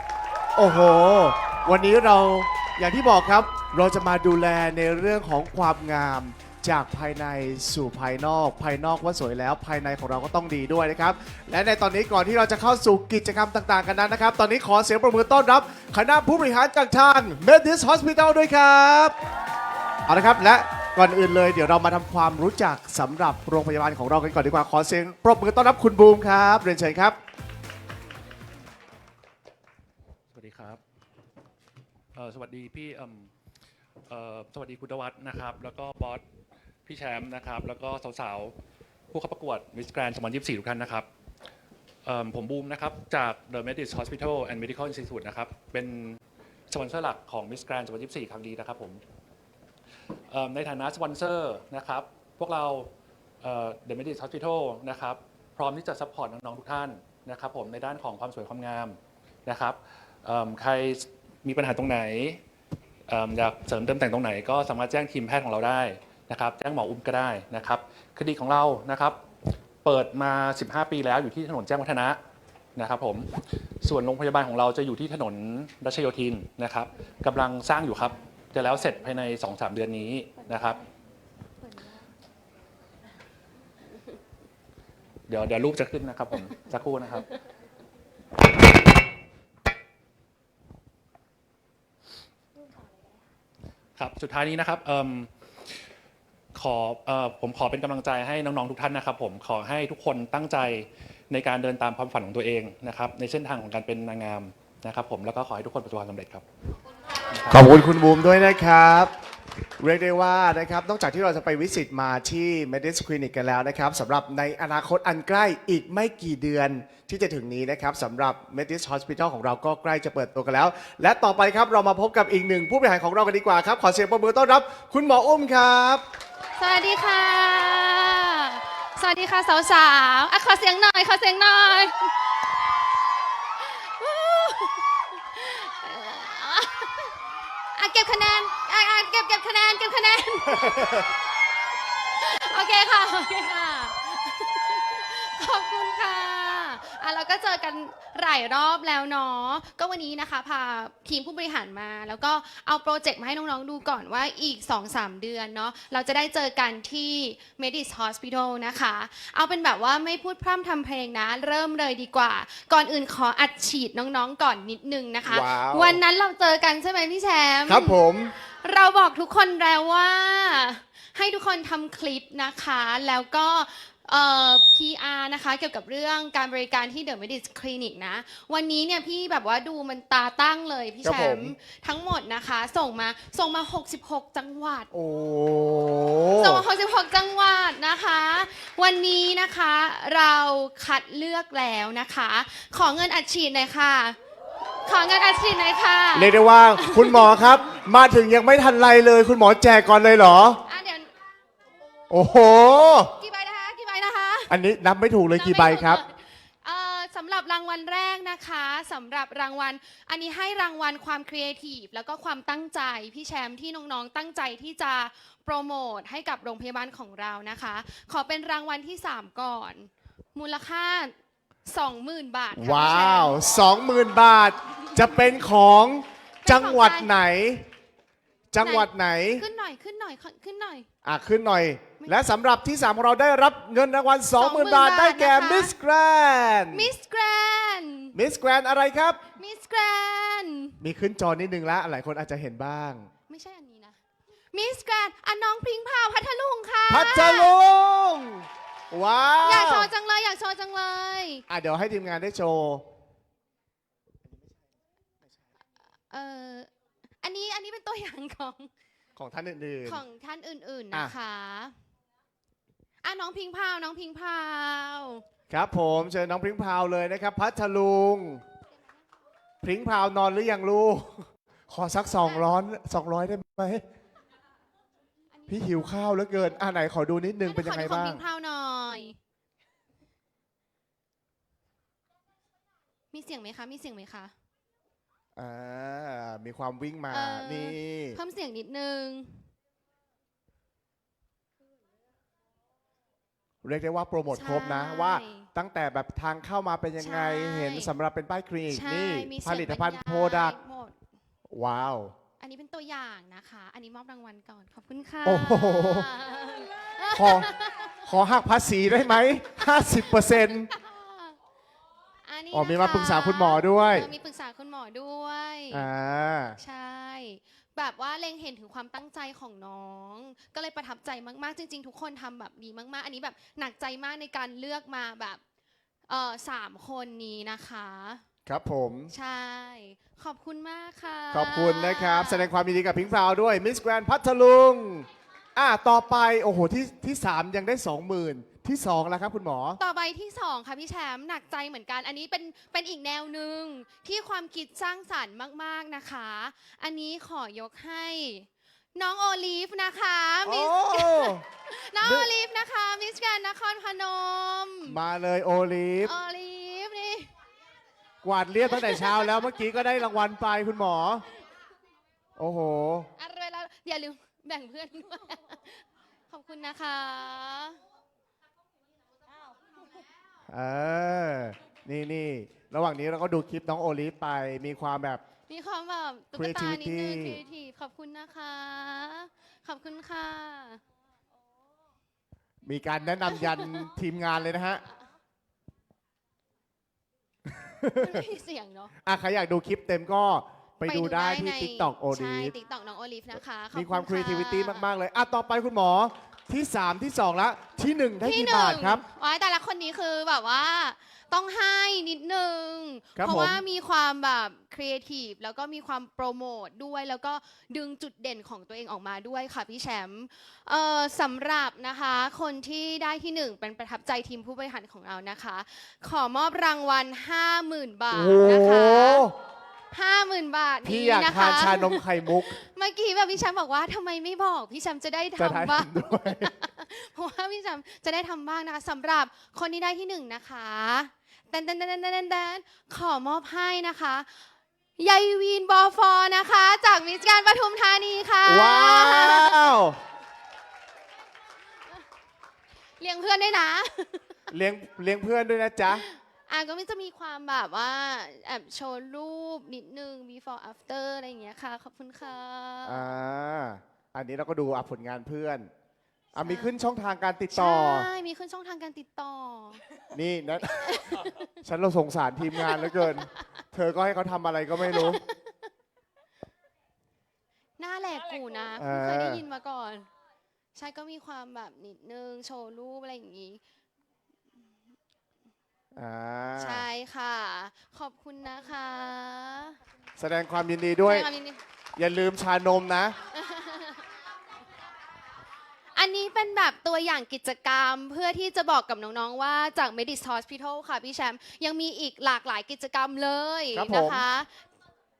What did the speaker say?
โอ้โห วันนี้เราอย่างที่บอกครับ เราจะมาดูแลในเรื่องของความงาม จากภายในสู่ภายนอก ภายนอกว่าสวยแล้ว ภายในของเราก็ต้องดีด้วยนะครับ และในตอนนี้ก่อนที่เราจะเข้าสู่กิจกรรมต่างๆกันนั้นนะครับ ตอนนี้ขอเสียงประมือต้อนรับ คณะผู้บริหารจากทาง Medis Hospital ด้วยครับเอาละครับและก่อนอื่นเลยเดี๋ยวเรามาทำความรู้จักสำหรับโรงพยาบาลของเรากันก่อนดีกว่าขอเสียงปรบมือต้อนรับคุณบูมครับเรียนเชิญครับสวัสดีครับสวัสดีพี่สวัสดีคุณวัฒนะครับ แล้วก็บอส พี่แชมป์นะครับ แล้วก็สาวๆ ผู้เข้าประกวด Miss Grand 2024 ทุกท่านนะครับเอิ่มผมบูมนะครับ จาก The Medis Hospital and Medical Institute นะครับ เป็นสปอนเซอร์หลักของ Miss Grand 2024 ครั้งนี้นะครับผมเอิ่มในฐานะสปอนเซอร์นะครับ พวกเราเอ่อ The Medis Hospital นะครับ พร้อมที่จะซัพพอร์ตน้องๆ ทุกท่านนะครับผมในด้านของความสวยความงามนะครับเอิ่มใครมีปัญหาตรงไหนเอิ่มอยากเสริมเติมแต่งตรงไหนก็สามารถแจ้งทีมแพทย์ของเราได้ นะครับแจ้งหมออุ้มก็ได้นะครับคลินิกของเรานะครับเปิดมา 15 ปีแล้วอยู่ที่ถนนแจ้งวัฒนะนะครับผมส่วนโรงพยาบาลของเราจะอยู่ที่ถนนรัชโยธินนะครับกำลังสร้างอยู่ครับ จะแล้วเสร็จภายใน 2-3 เดือนนี้นะครับเดี๋ยวเดี๋ยวรูปจะขึ้นนะครับผมสักครู่นะครับ ครับสุดท้ายนี้นะครับเออ ขอเอ่อผมขอเป็นกำลังใจให้น้องๆทุกท่านนะครับ ผมขอให้ทุกคนตั้งใจในการเดินตามความฝันของตัวเองนะครับในเส้นทางของการเป็นนางงามนะครับ ผมแล้วก็ขอให้ทุกคนประสบความสำเร็จครับ ขอบคุณคุณบูมด้วยนะครับ เรียกได้ว่านะครับนอกจากที่เราจะไปวิสิตมาที่ Medis Clinic กันแล้วนะครับสำหรับในอนาคตอันใกล้อีกไม่กี่เดือนที่จะถึงนี้นะครับสำหรับ Medis Hospital ของเราก็ใกล้จะเปิดตัวกันแล้ว และต่อไปครับเรามาพบกับอีกหนึ่งผู้บริหารของเรากันดีกว่าครับ ขอเสียงปรบมือต้อนรับ คุณหมออุ้มครับ วัสดีค่ะ สวัสดีค่ะสาวๆอะขอเสียงหน่อยขอเสียงหน่อยอะเก็บคะแนนอะอะเก็บเก็บคะแนนเก็บคะแนน โอเคค่ะ โอเคค่ะ ขอบคุณค่ะอะ เราก็เจอกันหลายรอบแล้วเนาะ ก็วันนี้นะคะพาทีมผู้บริหารมา แล้วก็เอาโปรเจกต์มาให้น้องๆดูก่อนว่าอีก 2-3 เดือนเนาะ เราจะได้เจอกันที่ Medis Hospital นะคะ เอาเป็นแบบว่าไม่พูดพร่ำทำเพลงนะ เริ่มเลยดีกว่า ก่อนอื่นขออัดฉีดน้องๆก่อนนิดนึงนะคะ ว้าว วันนั้นเราเจอกันใช่ไหมพี่แชมป์ ครับผม เราบอกทุกคนแล้วว่า ให้ทุกคนทำคลิปนะคะ แล้วก็ เอ่อ PR นะคะเกี่ยวกับเรื่องการบริการที่ The Medis Clinic นะ วันนี้เนี่ยพี่แบบว่าดูมันตาตั้งเลยพี่ครับแชผม มป์ทั้งหมดนะคะ ส่งมาส่งมา 66 จังหวัด โอ้ ส่งมา66 จังหวัดนะคะ วันนี้นะคะเราคัดเลือกแล้วนะคะ ขอเงินอัดฉีดหน่อยค่ะ ขอเงินอัดฉีดหน่อยค่ะเรียกได้ว่า คุณหมอครับ มาถึงยังไม่ทันไรเลย คุณหมอแจกก่อนเลยเหรอ อะเดี๋ยวโอ้โห กี่ใบ อันนี้นับไม่ถูกเลยกี่ใบครับ เอ่อสำหรับรางวัลแรกนะคะสำหรับรางวัล อันนี้ให้รางวัลความครีเอทีฟแล้วก็ความตั้งใจพี่แชมป์ที่น้องๆตั้งใจที่จะโปรโมทให้กับโรงพยาบาลของเรานะคะ ขอเป็นรางวัลที่ 3 ก่อน มูลค่า 20,000 บาทค่ะว้าพี่แชวมป์ สองหมื่นบาท จะเป็นของจังหวัดไหน จังหวัดไหน ขึ้นหน่อยขึ้นหน่อยขึ้นหน่อย อะขึ้นหน่อย และสำหรับที่3ของเราได้รับเงินรางวัล20,000 20,000บาท ได้แก่บาทนะคะ มิสแกรนมิสแกรนมิสแกรนอะไรครับ มิสแกรนมีขึ้นจอนิดนึงแล้วหลายคนอาจจะเห็นบ้าง ไม่ใช่อันนี้นะมิสแกรนอะน้องพริงพราวพัทลุงค่ะพัทลุงว้าอยากโชวว์จังเลยอยากโชว์จังเลย อะเดี๋ยวให้ทีมงานได้โชว์ เอ่ออันนี้อันนี้เป็นตัวอย่างของ ของท่านอื่น ของท่านอื่นๆอะนะคะอะน้องพิงพาวน้องพิงพาวๆ ครับผมเชิญน้องพริ้งพราวเลยนะครับ พัทลุง พริ้งพราวนอนหรือยังลูก ขอสักสองร้อยสองร้อยได้ไหม พี่หิวข้าวเหลือเกิน อ่าไหนขอดูนิดนึงเป็นยังไงขอดูของบ้าง พิงพาวหน่อย มีเสียงไหมคะ มีเสียงไหมคะ อ่ามีความวิ่งมา เออ นี่ เพิ่มเสียงนิดนึง เรียกได้ว่าโปรโมทใช่ครบนะว่าตั้งแต่แบบทางเข้ามาเป็นยังไง ใช่ เห็นสำหรับเป็นป้ายคลินิกใช่นี่ มีผเสียงลิตภัณฑ์บรรยายโปรดักหมด ว้าว อันนี้เป็นตัวอย่างนะคะ อันนี้มอบรางวัลก่อน ขอบคุณค่ะ โอ้โห ขอ ขอหักภาษีได้ไหม 50เปอร์เซ็นต์อั นนี้อ๋อมีมานะคะปรึกษาคุณหมอด้วย เออมีปรึกษาคุณหมอด้วย อ่า ใช่ แบบว่าเล็งเห็นถึงความตั้งใจของน้อง ก็เลยประทับใจมากๆ จริง ๆ ทุกคนทำแบบดีมาก ๆ อันนี้แบบหนักใจมากในการเลือกมาแบบเออสามคนนี้นะคะ ครับผม ใช่ ขอบคุณมากค่ะ ขอบคุณนะครับ แสดงความยินดีกับพิงพราวด้วยมิสแกรนพัทลุง อ่าต่อไป โอ้โห ที่ที่สามยังได้ 20,000 ที่2แล้วครับคุณหมอ ต่อไปที่สองค่ะพี่แชมป์หนักใจเหมือนกัน อันนี้เป็นเป็นอีกแนวหนึ่งที่ความคิดสร้างสรรค์มาก ๆนะคะ อันนี้ขอยกให้ น้องโอลีฟนะคะโอ้มิส น้องโอลีฟนะคะมิสแกรนด์นครพนมมาเลยโอลิฟ โอลีฟนี่กวาดเรียบตั้งแต่เช้าแล้วเมื่อกี้ก็ได้รางวัลไปคุณหมอ โอ้โห อะไรแล้วอย่าลืมแบ่งเพื่อนด้วย ขอบคุณนะคะ เออ นี่นี่ระหว่างนี้เราก็ดูคลิปน้องโอลิฟไป มีความแบบ มีความแบบตุ๊กตานิดนึง Creativity ครีเอทีฟขอบคุณนะคะ ขอบคุณค่ะ มีการแนะนำยัน ทีมงานเลยนะฮะ มันไม่มีเสียงเนาะอะใครอยากดูคลิปเต็มก็ไปดูได้ที่ใน TikTok โอใช่ลิฟ TikTok น้องโอลิฟนะคะขอบมีความ ณะ creativity มาก ๆ เลย อะ ต่อไปคุณหมอ ที่ 3 ที่ 2 แล้ว ที่ 1 ได้ที่กี่หนึ่บาทงครับว้ายแต่ละคนนี้คือแบบว่า ต้องให้นิดนึง ครับเพราะผมว่ามีความแบบครีเอทีฟแล้วก็มีความโปรโมทด้วย แล้วก็ดึงจุดเด่นของตัวเองออกมาด้วยค่ะพี่แชมป์เอ่อสำหรับนะคะ คนที่ได้ที่หนึ่งเป็นประทับใจทีมผู้บริหารของเรานะคะ ขอมอบรางวัล 50,000 บาโอ้ทโหนะคะ 50,000 บาทพี่นี้อยากนะทานคะชานมไข่มุก เมื่อกี้แบบพี่แชมป์บอกว่าทำไมไม่บอก พี่แชมป์จะได้จะทำทานบ้าง ด้วย เพราะว่าพี่แชมป์จะได้ทำบ้างนะคะสำหรับคนที่ได้ที่หนึ่งนะคะแดนแดนแดนแดนแดนแดนขอมอบให้นะคะยายวีนบอฟอนะคะ จากมิสแกรนด์ปทุมธานีค่ะว้าว เลี้ยงเพื่อนด้วยนะ เลี้ยงเลี้ยงเพื่อนด้วยนะจ๊ะ อะก็มันจะมีความแบบว่าแอบโชว์รูปนิดนึง before after อะไรอย่างเงี้ยค่ะ ขอบคุณค่ะ อ่า อันนี้เราก็ดูอะผลงานเพื่อน อะ มีขึ้นช่องทางการติดต่อ ใช่ มีขึ้นช่องทางการติดต่อ นี่นะ ฉันเราสงสารทีมงานเหลือเกิน เธอก็ให้เขาทำอะไรก็ไม่รู้ หน้าแหลกกูนะเอเพิ่งเคยได้อยินมาก่อน ใช่ก็มีความแบบนิดนึง โชว์รูปอะไรอย่างงี้ อ่าใช่ค่ะ ขอบคุณนะคะแสดงความยินดีด้วยใช่ค่ะมินนี่อย่าลืมชานมนะ อันนี้เป็นแบบตัวอย่างกิจกรรมเพื่อที่จะบอกกับน้อง ๆ ว่าจาก Medis Hospital ค่ะพี่แชมป์ยังมีอีกหลากหลายกิจกรรมเลยครับผม นะคะ